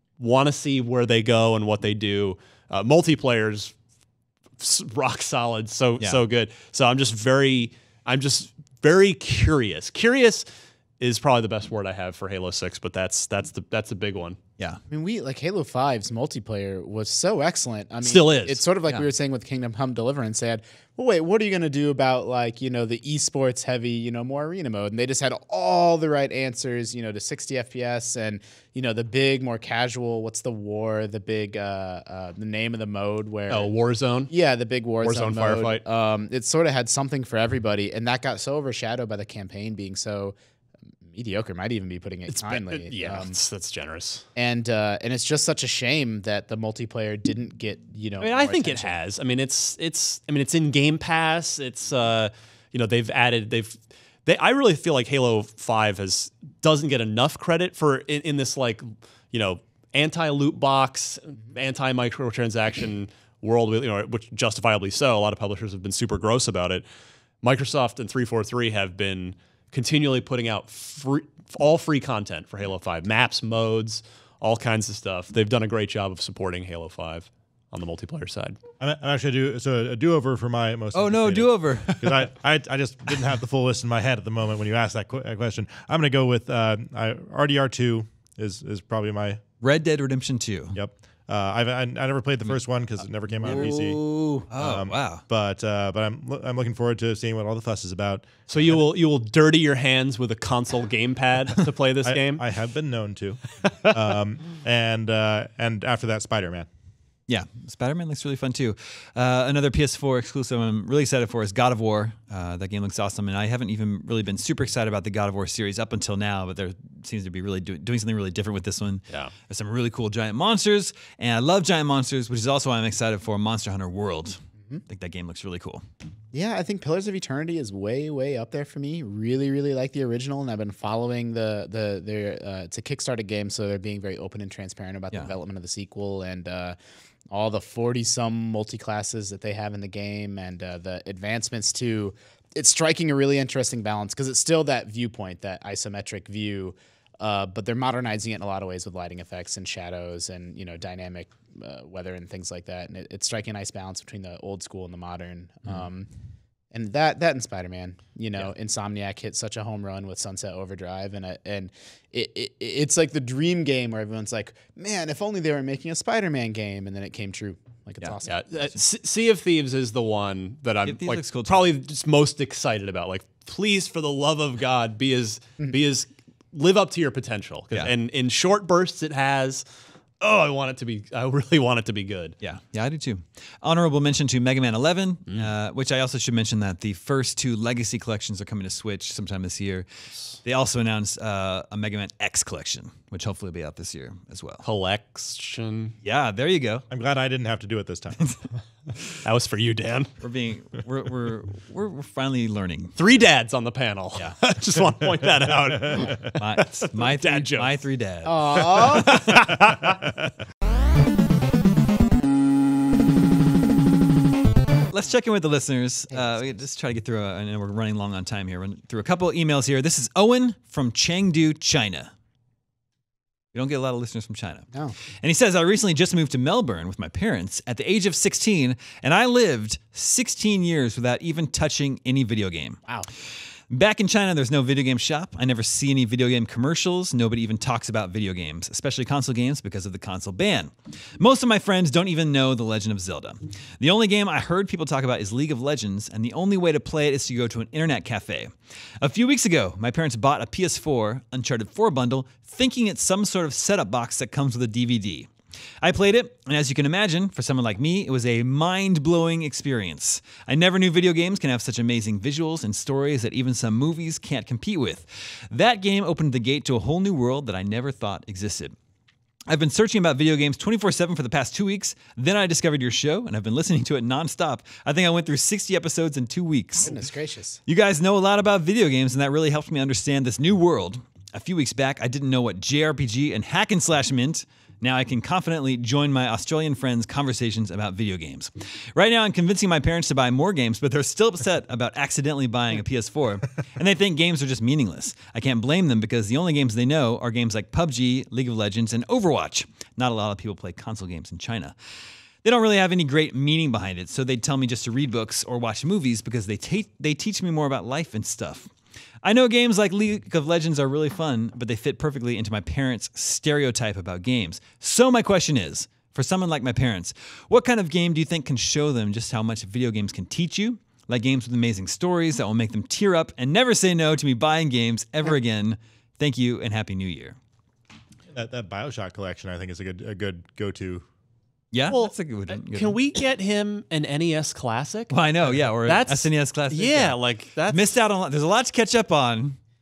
want to see where they go and what they do. Uh, multiplayer's rock solid, so Yeah. so good. So I'm just very I'm just very curious. Curious is probably the best word I have for Halo Six, but that's that's the that's the big one. Yeah. I mean, we like Halo 5's multiplayer was so excellent. I mean, Still is. It's sort of like Yeah. we were saying with Kingdom Come Deliverance. They had, well, wait, what are you going to do about like you know the esports heavy, you know, more arena mode? And they just had all the right answers, you know, to 60 FPS and you know the big, more casual. What's the war? The big, uh, uh the name of the mode where Oh, Warzone. yeah, the big Warzone, Warzone mode. firefight. Um, it sort of had something for everybody, and that got so overshadowed by the campaign being so mediocre. Might even be putting it kindly. Yeah, Um, that's, that's generous. and uh, and it's just such a shame that the multiplayer didn't get you know. I mean, I think attention. it has. I mean, it's it's. I mean, it's in Game Pass. It's uh, you know, they've added they've. They, I really feel like Halo Five has doesn't get enough credit for in, in this like you know anti loot box, anti microtransaction world. You know, which justifiably so. A lot of publishers have been super gross about it. Microsoft and 343 have been continually putting out free, all free content for Halo 5, maps, modes, all kinds of stuff. They've done a great job of supporting Halo 5 on the multiplayer side. I'm, I'm actually do so a do over for my most. Oh no, do over. because I, I I just didn't have the full list in my head at the moment when you asked that, qu- that question. I'm gonna go with uh, I, RDR two is is probably my Red Dead Redemption 2. yep. Uh, I've I, I never played the first one because it never came out on PC. Ooh. Oh, wow. But uh, but I'm I'm looking forward to seeing what all the fuss is about. So you will you will dirty your hands with a console gamepad to play this I, game. I have been known to. um, and uh, and after that, Spider Man. Yeah, Spider Man looks really fun too. Uh, another PS4 exclusive I'm really excited for is God of War. Uh, that game looks awesome, and I haven't even really been super excited about the God of War series up until now, but there seems to be really do- doing something really different with this one. Yeah. There's some really cool giant monsters, and I love giant monsters, which is also why I'm excited for Monster Hunter World. I think that game looks really cool. Yeah, I think Pillars of Eternity is way, way up there for me. Really, really like the original, and I've been following the the their. Uh, it's a Kickstarter game, so they're being very open and transparent about Yeah. the development of the sequel and uh, all the forty some multi classes that they have in the game and uh, the advancements too. It's striking a really interesting balance because it's still that viewpoint, that isometric view. Uh, but they're modernizing it in a lot of ways with lighting effects and shadows and you know dynamic uh, weather and things like that. And it, it's striking a nice balance between the old school and the modern. Um, and that that and Spider Man, you know, Insomniac hit such a home run with Sunset Overdrive, and a, and it, it it's like the dream game where everyone's like, man, if only they were making a Spider Man game, and then it came true. Like it's awesome. Yeah, uh, Se- Sea of Thieves is the one that I'm like cool probably just most excited about. Like, please, for the love of God, be as be as live up to your potential. Yeah. And in short bursts, it has. Oh, I want it to be. I really want it to be good. Yeah, yeah, I do too. Honorable mention to Mega Man 11, Mm. uh, which I also should mention that the first two Legacy collections are coming to Switch sometime this year. They also announced uh, a Mega Man X collection, which hopefully will be out this year as well. Collection. Yeah, there you go. I'm glad I didn't have to do it this time. That was for you, Dan. We're being we're we're we're, we're finally learning. Three dads on the panel. Yeah, just want to point that out. My my three, Dad joke. my three dads. Aw. Let's check in with the listeners. Uh, we just try to get through. A, I know we're running long on time here. Run through a couple emails here. This is Owen from Chengdu, China. We don't get a lot of listeners from China. No. And he says, I recently just moved to Melbourne with my parents at the age of 16, and I lived 16 years without even touching any video game. wow. Back in China, there's no video game shop. I never see any video game commercials. Nobody even talks about video games, especially console games, because of the console ban. Most of my friends don't even know The Legend of Zelda. The only game I heard people talk about is League of Legends, and the only way to play it is to go to an internet cafe. A few weeks ago, my parents bought a PS4 Uncharted 4 bundle, thinking it's some sort of setup box that comes with a DVD. I played it, and as you can imagine, for someone like me, it was a mind blowing experience. I never knew video games can have such amazing visuals and stories that even some movies can't compete with. That game opened the gate to a whole new world that I never thought existed. I've been searching about video games 24 7 for the past two weeks. Then I discovered your show, and I've been listening to it nonstop. I think I went through 60 episodes in two weeks. Goodness gracious. You guys know a lot about video games, and that really helped me understand this new world. A few weeks back, I didn't know what JRPG and hack and slash meant. Now I can confidently join my Australian friends' conversations about video games. Right now, I'm convincing my parents to buy more games, but they're still upset about accidentally buying a PS4, and they think games are just meaningless. I can't blame them because the only games they know are games like PUBG, League of Legends, and Overwatch. Not a lot of people play console games in China. They don't really have any great meaning behind it, so they tell me just to read books or watch movies because they they teach me more about life and stuff. I know games like League of Legends are really fun, but they fit perfectly into my parents' stereotype about games. So my question is, for someone like my parents, what kind of game do you think can show them just how much video games can teach you? Like games with amazing stories that will make them tear up and never say no to me buying games ever again. Thank you and happy new year. that, that Bioshock collection, I think, is a good a good go to. Yeah, Well, that's a good, uh, good Can one. we get him an NES Classic? Well, I know, yeah, or That's SNES Classic. Yeah, like that's missed out on. a lot. There's a lot to catch up on.